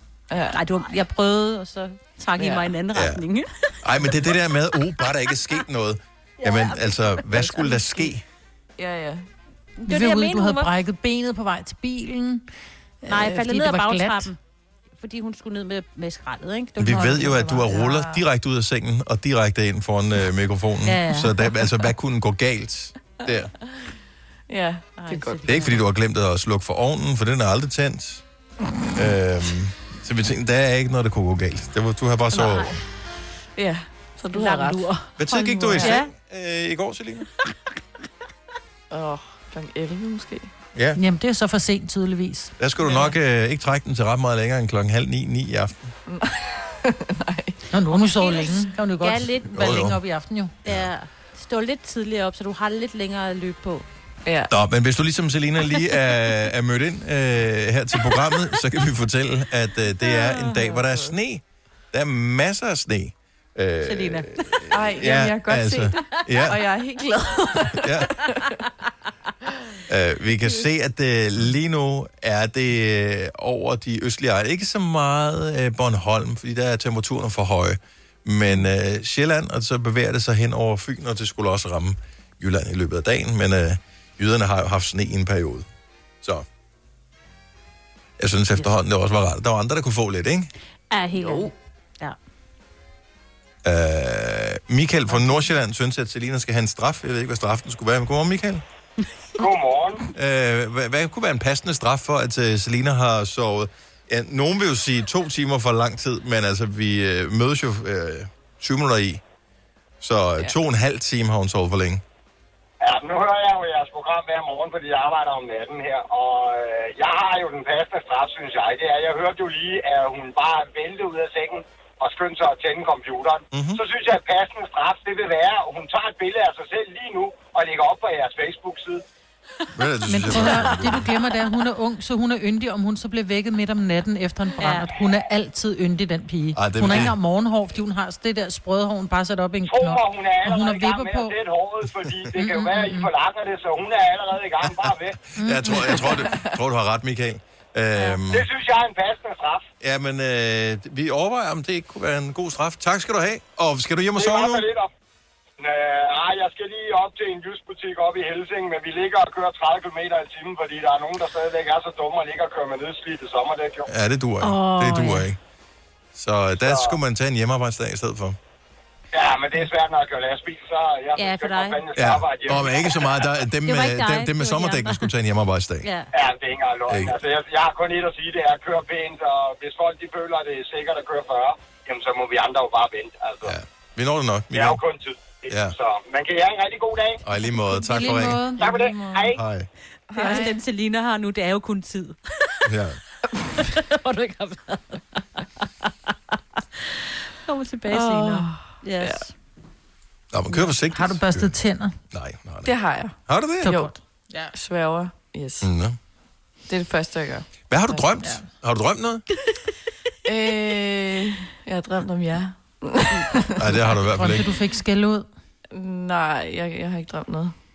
Ja. Nej, du, jeg prøvede, og så trak I Ja. mig i en anden Ja. retning. Ej, men det er det der med, oh, bare der ikke er sket noget. Jamen, altså, hvad skulle der ske? Ja, ja. Vi det, jeg mente, du havde var- brækket benet på vej til bilen. Nej, jeg øh, faldt fordi ned ad det var bagtrappen. Fordi hun skulle ned med, med skraldet, ikke? Det Vi ved jo, at du har Ja. ruller direkte ud af sengen og direkte ind foran øh, mikrofonen. Ja, ja. Så der, altså, hvad kunne gå galt der? Ja, det er godt. Det er ikke, fordi du har glemt at slukke for ovnen, for den er aldrig tændt. øhm, så vi tænkte, der er ikke noget, der kunne gå galt. Det var, du har bare sovet. over. Ja, så du har Lang ret. lur. Hvad tid gik du i seng øh, i går, Selina? Åh, oh, kl. 11 måske. Ja, Jamen, det er så for sent, tydeligvis. der skal du nok øh, ikke trække den til ret meget længere end klokken halv ni, ni i aften. Nå, nu har hun sovet længe. Kan hun jo godt Ja, lidt. være Jo, jo. længere op i aften, jo. Ja, stå lidt tidligere op, så du har lidt længere at løbe på. Ja. Nå, men hvis du ligesom Selina lige er, er mødt ind øh, her til programmet, så kan vi fortælle, at øh, det er en dag, hvor der er sne. Der er masser af sne. Øh, Selina. Ej, Ja, jamen, jeg kan godt altså, se det. ja. Og jeg er helt glad. ja. Uh, vi kan se, at uh, lige nu er det uh, over de østlige egne. Ikke så meget uh, Bornholm, fordi der er temperaturen for høje. Men uh, Sjælland, og så bevæger det sig hen over Fyn, og det skulle også ramme Jylland i løbet af dagen. Men uh, jyderne har jo haft sne i en periode. Så jeg synes efterhånden, det også var rart. Der var andre, der kunne få lidt, ikke? Ja, helt jo. Uh, Michael fra Nordsjælland synes, at Selina skal have en straf. Jeg ved ikke, hvad straffen skulle være. Men godmorgen, Michael. Godmorgen. Uh, hvad, hvad kunne være en passende straf for, at uh, Selina har sovet? Ja, nogen vil jo sige to timer for lang tid, men altså, vi uh, mødes jo uh, 20 minutter i. Så uh, ja. to og en halv time har hun sovet for længe. Ja, nu hører jeg jo jeres program hver morgen, fordi jeg arbejder om natten her, og øh, jeg har jo den passende straf, synes jeg. Det er, jeg hørte jo lige, at hun bare væltede ud af sengen og skyndte sig at tænde computeren. Mm-hmm. Så synes jeg, at passende straf, det vil være, at hun tager et billede af sig selv lige nu og lægger op på jeres Facebook-side. Du, det Men prøv jeg det du glemmer, det er, at hun er ung, så hun er yndig, om hun så bliver vækket midt om natten efter en brændert. Ja. Hun er altid yndig, den pige. Ej, det- hun har ikke engang morgenhår, fordi hun har det der sprøde hår, hun bare sætter op i en knop. mig, hun er Og hun allerede i gang vipper med på. at sætte håret, fordi det kan jo være, at I forlanger det, så hun er allerede i gang. Bare ved. Jeg tror, jeg tror, du, tror, du har ret, Michael. Øhm, Det synes jeg er en passende straf. ja, men øh, vi overvejer, om det ikke kunne være en god straf. Tak skal du have. Og skal du hjem og Det er sove nu? lidt op. Nej, jeg skal lige op til en jysbutik op i Helsing, men vi ligger og kører 30 km i timen, fordi der er nogen, der stadigvæk er så dumme og ligger og kører med nedslidte sommerdæk. Jo. Ja, det duer ikke. Åh, det duer ikke. Så øh, der skulle man tage en hjemmearbejdsdag i stedet for. Ja, men det er svært, når jeg kører lastbil, så jeg Ja, for dig. Ja, arbejde hjemme. og men ikke så meget. Der, dem, Det var med, dem, dem med sommerdækken skulle tage en hjemmearbejdsdag. Ja. Ja, det er ikke engang løgn. Altså, jeg, jeg har kun et at sige, det er at køre pænt, og hvis folk de føler, at det er sikkert at køre 40, jamen så må vi andre jo bare vente. Altså, ja. Vi når det nok. Vi det er jo kun tid. Ja. Så man kan have en rigtig god dag. Og i lige måde. Tak I for lige ringen. Tak for det. Hej. Hej. Det er også den, Selina har nu. Det er jo kun tid. Ja. Hvor du ikke har været. Kommer tilbage oh. senere. Yes. Nå, man kører forsigtigt. Har du børstet tænder? Nej, nej. Det har jeg. Har du det? Jo. Ja. Sværger. Yes. Mm, ja. Det er det første, jeg gør. Hvad har du drømt? Har du drømt noget? Øh, jeg har drømt om jer. Nej, det har du i hvert fald Drømte ikke. du fik skæld ud? Nej, jeg, jeg har ikke drømt noget.